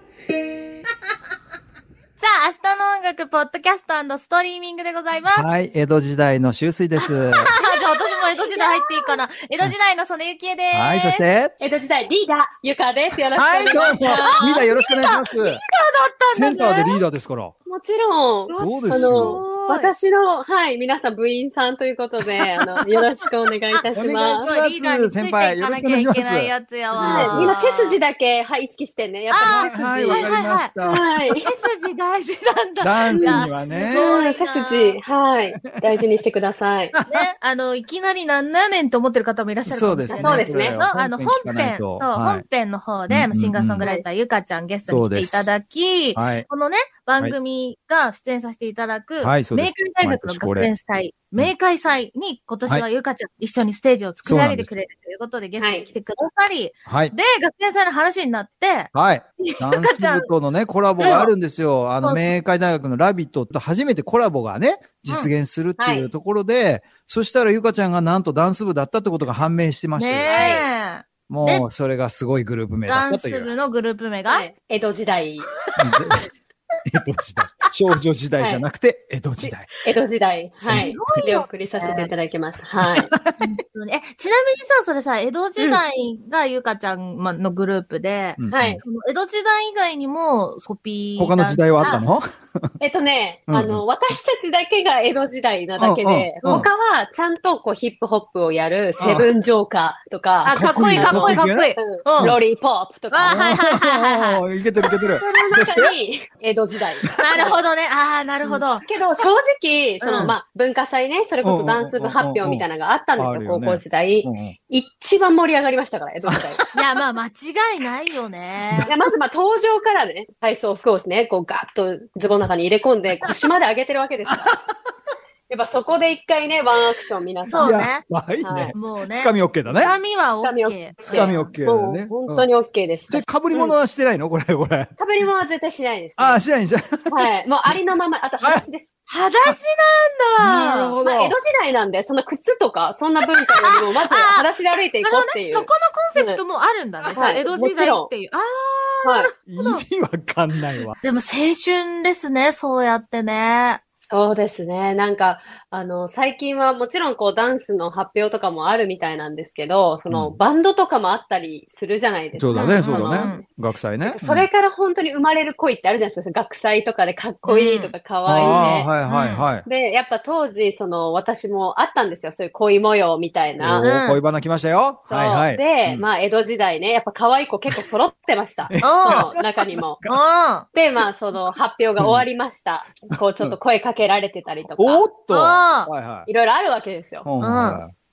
あ、明日の音楽、ポッドキャストストリーミングでございます。はい、江戸時代の秋水です。はあじゃあ私も江戸時代入っていいかな。江戸時代の曽根幸恵です。い、そして、江戸時代リーダー、ゆかです。よろしくお願はいい、しどまうす。ぞ。リーダーよろしくお願いします。センターでリーダーですから。もちろん、そうですあよ。の、私の、はい、皆さん部員さんということで、 あの、よろしくお願いいたしお願まいす。しすごいリーダーについていかなきゃいけないやつやまはい、わ。みんな背筋だけ、はい、意識してね。やっぱはあい、はい、りーわ背かり筋。ました。はい。背筋大事なんだ。ダンスにはね。はい、背筋、はい、大事にしてく ださい。ね、あの、いきなり何何年と思ってる方もいらっしゃるかもしれない。そうですねのあの、本編、そう、本編の方で、シンガーソングライターゆかちゃんゲストに来ていただき、はい。このね、番組が出演させていただく、はいそうで明す海大学の学園祭、毎明海祭に今年はゆかちゃん一緒にステージを作り上げてくれるということでゲストに来てくださり、はい。で、学園祭の話になって、はい。ゆダかンスちゃん部、とのね、コラボがあるんですよ。あの、そう明海大学のラビットと初めてコラボがね、実現するっていうところで、そしたらゆかちゃんがなんとダンス部だったってことが判明してましねて、え、もうそれがすごいグループ名だダっンたとスいう。部のグループ名はが、い、江戸時代、 江戸時代。少女時代じゃなくて、江戸時代。江戸時代、はいす、でお送りさせていただきま す。はい。うんえ、ちなみにさ、それさ、江戸時代がゆかちゃんまのグループで、うんはいその江戸時代以外にもソピー他の時代はあったのえっとね、うんうんあの、私たちだけが江戸時代なだけで、うんうんうん他はちゃんとこうヒップホップをやるセブンジョーカーとかあ、、かっこいいかっこいいかっこいい。うんうんロリーポップとあか、はいはいはいはいはいい。いけてるいけ てる。その中に江戸 時代。なるほどね。ああ、なるほど。けど正直、その、うんまあ、文化祭ね、それこうそんうんうんうダんンス部発表みたいなのがあったんですよ、あるよね高校時代、うんうん一番盛り上がりましたから、江戸時代。いや、まあ、間違いないよねい。やまずまあ、登場からね、体操服をね、こうガッとズボンの中に入れ込んで、腰まで上げてるわけで すから。やっぱそこで一回ね、ワンアクション皆さんそうねいやはいいはね。もうね。つかみ OK だね。掴みは掴み OK。つかみ OK だよね。もう本当に OK でしじたゃ。あ、被り物はしてないのこれ、これ。食べるものは絶対しないです、ね。ああ、しないじゃん。はい。もうありのまま、あと裸足です。裸足なるなんだ。ほどまあ、。江戸時代なんで、そんな靴とか、そんな文化よりも、まず裸足で歩いていなこるほうってどね。いそうこ。のコンセプトもあるんだね。じゃあはい江戸時代っていう。あはい。意味わかんないわ。ーでも青春ですね。そうやってね。そうですね。なんか、あの、最近はもちろんこうダンスの発表とかもあるみたいなんですけど、その、うんバンドとかもあったりするじゃないですそか。うだね、んそうあだのね。学祭ね。 それから本当に生まれる恋ってあるじゃないですか。学祭とかでかっこいいとかかうん、わいいね。ああはいはいはい。で、やっぱ当時、その、私もあったんですよ。そういう恋模様みたいな。おー恋バナ来ましたよ。そうはいはい。で、うんまあ、江戸時代ね、やっぱ可愛い子結構揃って ました。お その中にも。うん。で、まあ、その発表が終わりました。こう、ちょっと声かけられてたりとおかー、っとうんはいはいいろいろあるわけですよ。うんは